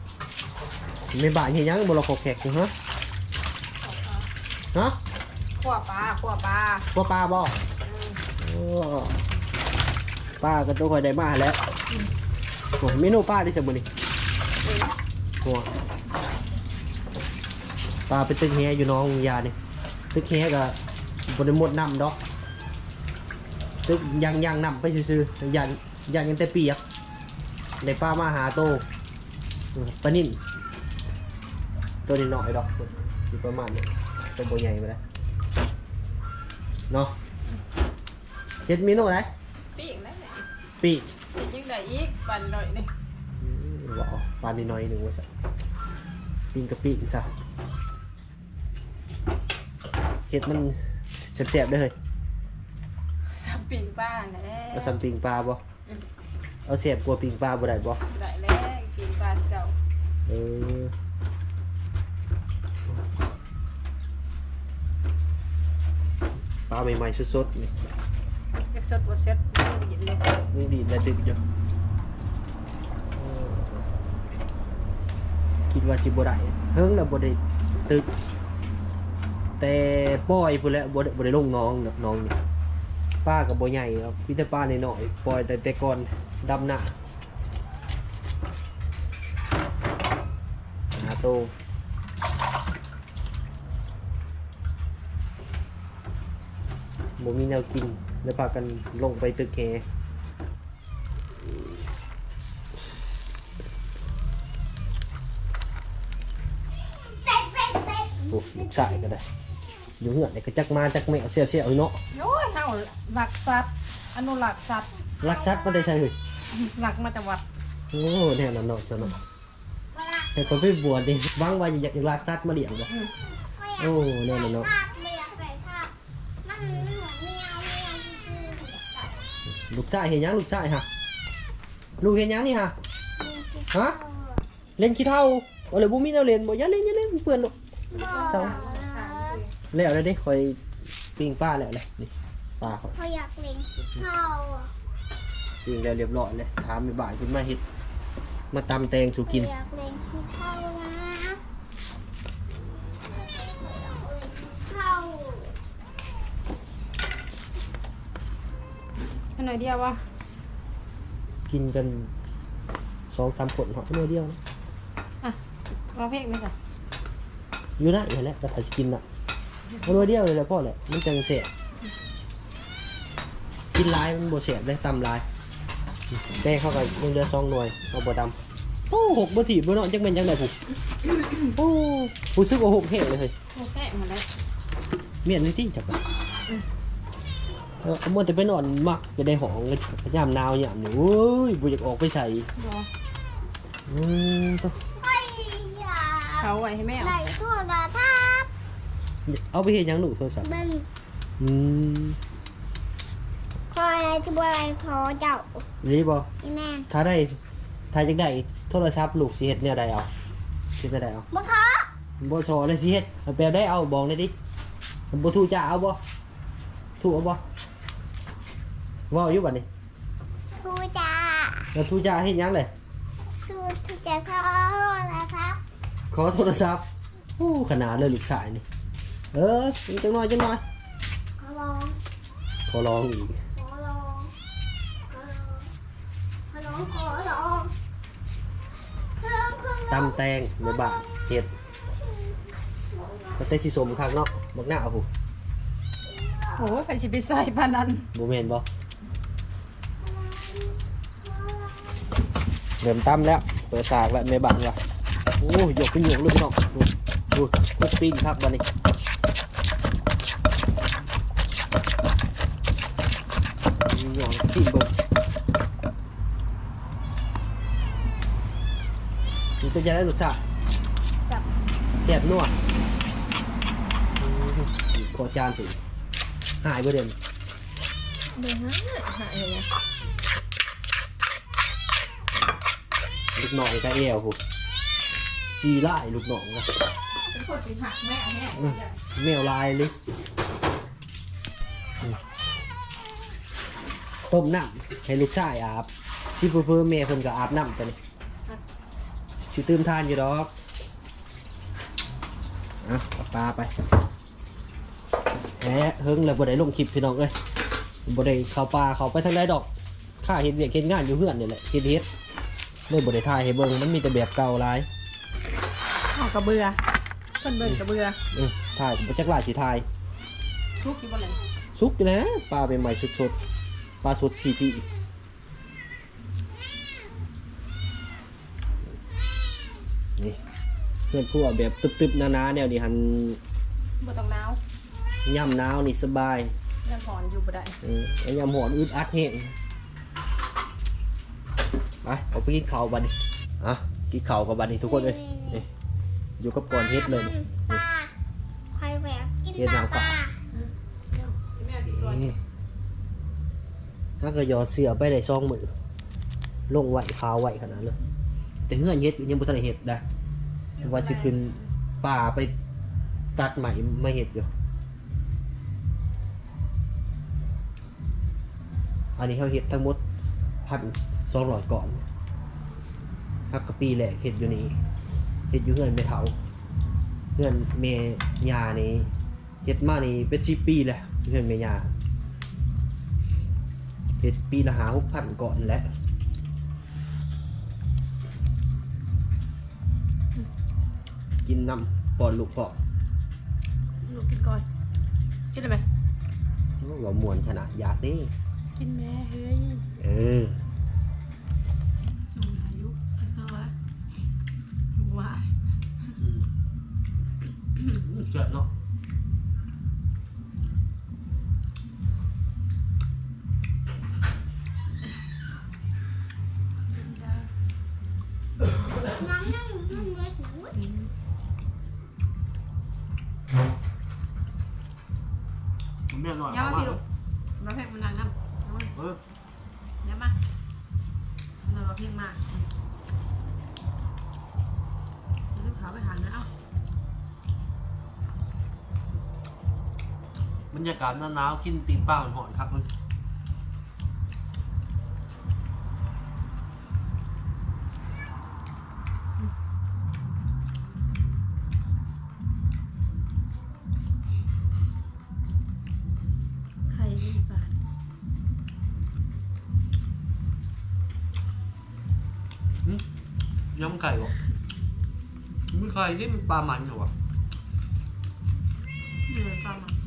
ไม่บาดเฮียยังบุรโคแขกอยู่ฮะฮะขัวปลาขัวปลาพ่อปลาบ่โอ้ป้าก็ต้องคอยได้มาแล้วโอ้เมนูป้าที่สมุนี่โอ้ปลาเป็นตึกแฮอยู่น้องยานี่ตึกแฮกับบริมดน้ำดอกตึกยังยังนำไปซื้อๆยันยันยังแต่เปียก ได้ปลามาหาโตอืมปลานิ่นตัวนี้หน่อยดอกอยู่ประมาณนี้ตัวโบใหญ่ไปแล้วเนาะเจ็ดเมนูไหนปีกนั่นแหละปีกปีกยังได้อีกปั่นหน่อยนี่อืมว้าวปลานิดหน่อยหนึ่งว่าสัปิ้งกับปีกซะเห็ดมันแสบๆได้เลยสับปีกปลาแน่เอาสัมปิงปลาบ่ เอาเสียบกลัวปิงปลาบ่ได้บ่ได้แล้วปีกปลาเจ้าเออปลาใหม่ๆสดๆนี่จะสดบ่เสร็จไม่ได้ยินเลยยังดีและดึกอยู่เออคิดว่าสิบ่ได้เฮิงแล้วบ่ได้ตึก แต่ปล่อยพุ่นแหล้วบ่ได้บ่ได้ลงน้องเนาะน้องนี่ป้ากับบ่ใหญ่ครับพี่แต่ป้าน้อยๆปล่อยแต่แต่ก่อน ดำหน้าหาโตบ่มีแนวกินแล้วพากันลงไปตึกแฮโอ้ลูกชายก็ได้อยู่เหือนนี่ก็จักมาจักแมวเสียวๆอยู่เนาะโอ้ยเฮาหลักสัตว์อนุรักษ์สัตว์ลักซักมันได้ใช่เฮ้ย หลักมาจากวัดโอ้แน่นอนเนาะเจ้าเนาะแต่คนไปบวชนี่บางว่าอยากลักซักมาเลี้ยงบ่โอ้แน่นอนเนาะไม่อยากใส่ค่ะมันมันเหมือนไม่เอาไม่เอาคือลูกชายเห็นยังลูกชายฮะลูกเห็นยังนี่ฮะฮะเล่นขี้เท่าเอาเลยบ่มีแนวเล่นบ่อย่าเล่นอย่าเล่นเปื้อนลูกเศร้าแล้วเลยดิคอยปิ้งป้าแล้วเลยนี่ป้าเขาเขาอยากเล่นขี้เท่า อะปิ้งแล้วเรียบร้อยเลยถามในบ่ายขึ้นมาเฮ็ดมาตำแตงสู่กิน อยากเล่นขี้เท่านะเท่าอันหน่อยเดียววะกินกันสองสามคนเหาะเมื่อเดียวนะว่าเพลงไหมจ๊ะอยู่นะอย่างแหละแต่ถ้าจะกินน่ะเอาเมื่อเดียวเลยแหละพ่อแหละมันจังเสียกินหลายมันบ่เสียได้ตำหลาย แต่เข้ากันยังเหลือสองหน่วยเอาบ่ตำโอ้หกบ่ถีบบ่เนาะจักแม่นจังได๋ผู้โอ้ผู้ซึกว่าหกแห้งเลยเฮ้ยโอเคหมดแล้วเมียนนี่ที่จักอะเออมันจะไปนอนมักจะได้หองเลยยามหนาวยามนี่โอ้ยบ่อยากออกไปใส่บ่อืมต้องไม่อยากเขาไว้ให้แม่เอาไหลทั่วตาทับเอาไปเฮ็ดหยังลูกโทรศัพท์เบิ้งอืมคอย จะบอะไรขอเจ้านี่บ่อีแม่นถ้าได้ถ้าจังได้โทรศัพท์ลูกสิเฮ็ดแนวใดเอาสิเฮ็ดแนวใดเอาบ่ขอบ่สอเลยสิเฮ็ดเอาแปลได้เอาบอกได้ดิบ่ถูกจะเอาบ่ถูกเอาบ่เว้าอยู่บัดนี้ทูจ้าแล้วถูกจะเฮ็ดหยังเลยทูทูจะขออะไรครับขอโทรศัพท์โอ้ขนาดเลยลูกชายนี่เออจังน้อยจังน้อยขอลองขอร้องอีก ขอลอง ขอลองขอลองเครื่องเครื่องตำแตงในบ้านเห็ดก็แต่สิสมคักเนาะบักหน้าผู้โอ้ยใครสิไปใส่ปานนั้นบ่แม่นบ่เริ่มตำแล้ว เปิดสากแล้วในบ้านว่ะโอ้ยยกขึ้นยกลูกน้องดูดูคุกปิ้งครับวันนี้มีหยองสิเบิ่ง เป็นยังไงรสชาติจับเสียบนวดอืมขอจานสิหายไปเดือนเดี๋ยวหาหาอย่างเงี้ยลูกน้องก็เอวผู้ซีไล่ลูกน้องนะเป็นคนสิหักแม่แม่แมวลายเลยอืมต้มน้ำให้ลูกชายอาบสิเพิ่มแม่เพิ่นก็อาบน้ำจ้ะนี่ สิตื่มทานอยู่ดอกอะเอาปลาไปแหมเฮิงแล้วบ่ได้ลงคลิปพี่น้องเอ้ยบ่ได้เข้าป่าเข้าไปทางใดดอกข้าเฮ็ดเวียกเฮ็ดงานอยู่เฮือนนี่แหละเฮ็ดเฮ็ดเลยบ่ได้ถ่ายให้เบิ่งมันมีแต่แบบเก่าหลายออกกระเบือเพิ่นเบิ่งกระเบือเออถ่ายบ่จักหลายสิถ่ายชุกอยู่บ่เลยสุกอยู่นะปลาใหม่ๆสดๆปลาสด CP นี่เพื่อนพวกแบบตึบๆหนาๆแนวนี้หันบ่ต้องหนาวย่ำหนาวนี่สบายยังหอนอยู่บ่ได้เออแล้วย่ำหอนอึดอัดแห้งไปเอาไปกินข้าวบัดนี้อะกินข้าวกับบัดนี้ทุกคนเลยนี่อยู่กับก่อนเฮ็ดเลยนี่ปลาใครแหวกกินเฮ็ดปลาน้ำปปลาลานี่ถ้าก็ยอเสือไปได้ซองมือลงไหวขาวไหวขนาดเลย แต่เฮือนเฮ็ดยังบ่ทันได้เฮ็ดได้ว่าสิขึ้นป่าไปตัดใหม่มาเฮ็ดอยู่อันนี้เขาเฮ็ดทั้งหมดพันสองร้อยก่อนฮักกะปีแหละเฮ็ดอยู่นี่เฮ็ดอยู่เฮือนไม่เฒ่าเฮือนเมยานี่เฮ็ดมานี่เป็นสิปีแล้วเฮือนเมยาเฮ็ดปีละหาหกพันก่อนแหละ กินน้ำปอนลูกปอลูกกินก่อน กินได้ไหมว่ามวนขนาดอยากเด้กินแม่เฮ้ยเออจงอายุกินเอาวะว่า เจ็บเนาะ แม่หน่อยอย่ามาพี่ลูกมาเพ่งมันนานน้ำเอามาเอออย่ามาเรามาเพ่งมากรีบขาไปหานะเอ้าบรรยากาศหนาวๆกินตีนป้าหอนๆครับมัน ยำไก่บ่มันไก่ที่มันปลามันเหรอวะเหนื่อยฟังอะ